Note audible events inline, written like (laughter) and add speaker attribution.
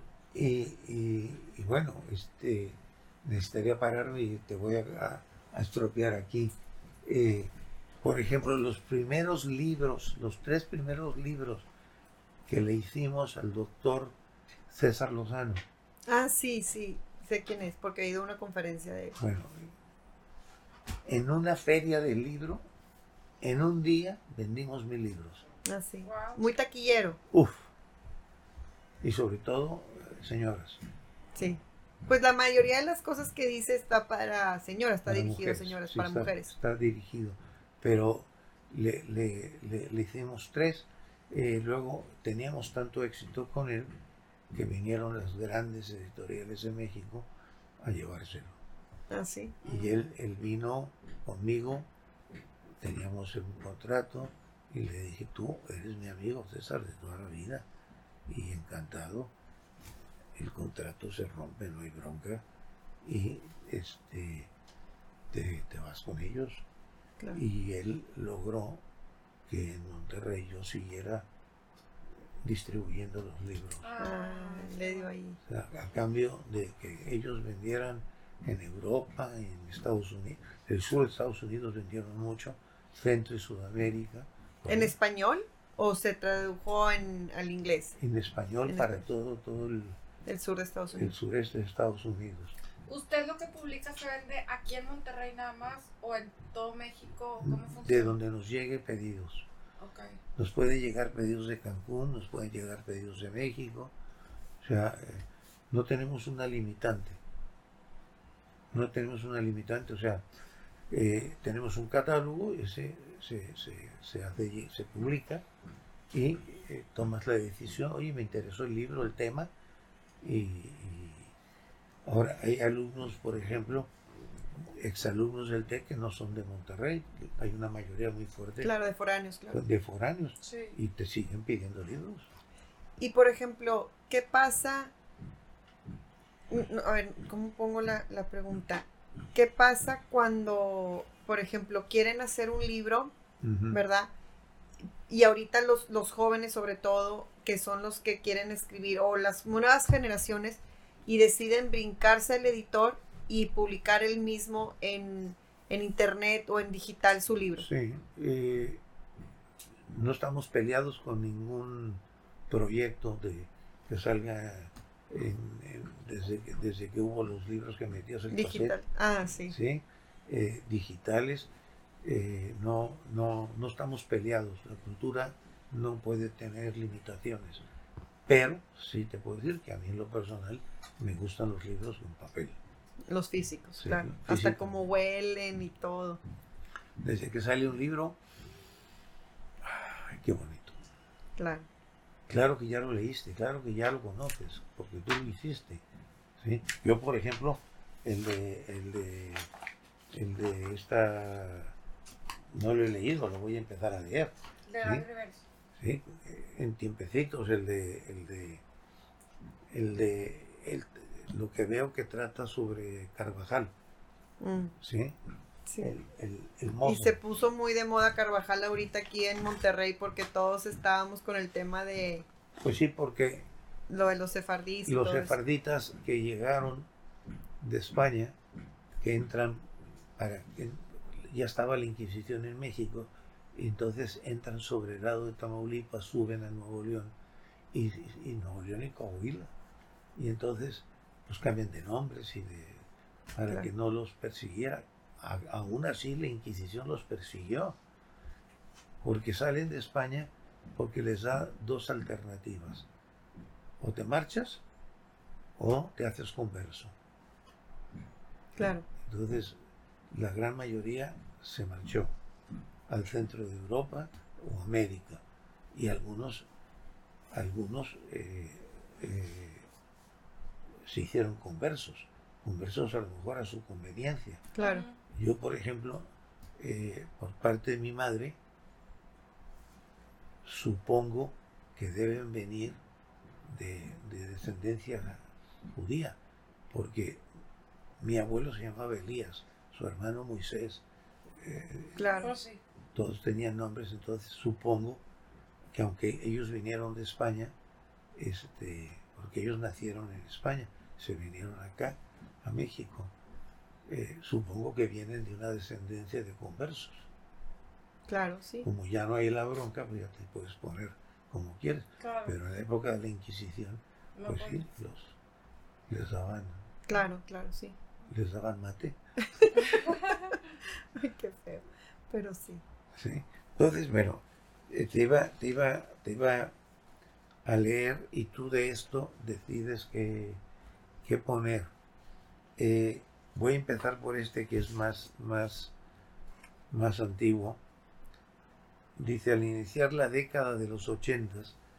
Speaker 1: Y, bueno, este, necesitaría pararme y te voy a, estropear aquí. Eh, por ejemplo, los primeros libros, los tres primeros libros que le hicimos al doctor César Lozano.
Speaker 2: Ah, sí, sí, sé quién es, porque he ido a una conferencia de él.
Speaker 1: Bueno, en una feria del libro en un día vendimos mil libros.
Speaker 2: Así. Ah, Muy taquillero.
Speaker 1: Uf. Y sobre todo, señoras.
Speaker 2: Sí. Pues la mayoría de las cosas que dice está para señoras, está dirigido, señoras, para mujeres.
Speaker 1: Está dirigido. Pero le, hicimos tres. Eh, luego teníamos tanto éxito con él que vinieron las grandes editoriales de México a llevárselo.
Speaker 2: Ah, sí.
Speaker 1: Y él, él vino conmigo teníamos un contrato y le dije, tú eres mi amigo César de toda la vida y encantado. El contrato se rompe, no hay bronca y este te, vas con ellos. Y él logró que en Monterrey yo siguiera distribuyendo los libros.
Speaker 2: Ah, le dio ahí.
Speaker 1: a cambio de que ellos vendieran en Europa, en Estados Unidos, el sur de Estados Unidos vendieron mucho, Centro y Sudamérica.
Speaker 2: ¿En español o se tradujo en, al inglés?
Speaker 1: En español para todo, todo el,
Speaker 2: el sur de Estados Unidos.
Speaker 1: El sureste de Estados Unidos.
Speaker 3: ¿Usted lo que publica se vende aquí en Monterrey nada más o en todo México? ¿Cómo funciona?
Speaker 1: De donde nos llegue pedidos. Nos pueden llegar pedidos de Cancún, nos pueden llegar pedidos de México. O sea, eh, no tenemos una limitante. No tenemos una limitante, o sea, eh, tenemos un catálogo, ese se, se, hace, se publica y eh, tomas la decisión, oye, me interesó el libro, el tema, y, ahora hay alumnos, por ejemplo, exalumnos del TEC que no son de Monterrey, hay una mayoría muy fuerte.
Speaker 2: Claro, de foráneos, claro.
Speaker 1: De foráneos, y te siguen pidiendo libros.
Speaker 2: Y por ejemplo, ¿qué pasa? A ver, ¿cómo pongo la, la pregunta? ¿Qué pasa cuando, por ejemplo, quieren hacer un libro, ¿verdad? Y ahorita los, los jóvenes, sobre todo, que son los que quieren escribir, o las nuevas generaciones, y deciden brincarse al editor y publicar el mismo en, internet o en digital su libro.
Speaker 1: Sí, eh, no estamos peleados con ningún proyecto de que salga desde, que, desde que hubo los libros que metías en
Speaker 2: Digital. ah, sí.
Speaker 1: ¿sí? Eh, digitales, eh, no, no, no estamos peleados. La cultura no puede tener limitaciones. Pero sí te puedo decir que a mí en lo personal me gustan los libros en papel.
Speaker 2: Los físicos, claro. Hasta como huelen y todo.
Speaker 1: Desde que sale un libro, qué bonito.
Speaker 2: Claro.
Speaker 1: Claro que ya lo leíste, claro que ya lo conoces, porque tú lo hiciste. ¿sí? Yo, por ejemplo, el de, el de, el de esta, no lo he leído, lo voy a empezar a leer.
Speaker 3: ¿sí?
Speaker 1: ¿Sí? En tiempecitos, el de, el de, el de, lo que veo que trata sobre Carvajal. Mm. ¿Sí?
Speaker 2: y se puso muy de moda Carvajal ahorita aquí en Monterrey porque todos estábamos con el tema de...
Speaker 1: Pues sí, porque...
Speaker 2: Lo de los sefarditas.
Speaker 1: Los sefarditas que llegaron de España, que entran para... ya estaba la Inquisición en México, y entonces entran sobre el lado de Tamaulipas, suben a Nuevo León, y, y Nuevo León y Coahuila. Y entonces pues cambian de nombres y de para que no los persiguiera aún así la Inquisición los persiguió, porque salen de España porque les da dos alternativas. o te marchas o te haces converso.
Speaker 2: Claro.
Speaker 1: Entonces, la gran mayoría se marchó al centro de Europa o América y algunos, algunos eh, eh, se hicieron conversos, conversos a lo mejor a su conveniencia.
Speaker 2: Claro.
Speaker 1: Yo, por ejemplo, eh, por parte de mi madre, supongo que deben venir de, descendencia judía, porque mi abuelo se llamaba Elías, su hermano Moisés.
Speaker 2: Eh, claro. Oh,
Speaker 1: todos tenían nombres, entonces supongo que aunque ellos vinieron de España, este, porque ellos nacieron en España, se vinieron acá, a México, eh, supongo que vienen de una descendencia de conversos.
Speaker 2: Claro, sí.
Speaker 1: Como ya no hay la bronca, pues ya te puedes poner como quieres. Pero en la época de la Inquisición, pues sí, los, les daban.
Speaker 2: Claro, claro, sí.
Speaker 1: Les daban mate. (laughs)
Speaker 2: Ay, qué feo. Pero sí.
Speaker 1: Sí. Entonces, bueno, eh, te iba, te iba, te iba a leer y tú de esto decides qué, qué poner. Eh, voy a empezar por este que es más, más, más antiguo Dice, al iniciar la década de los ochentas,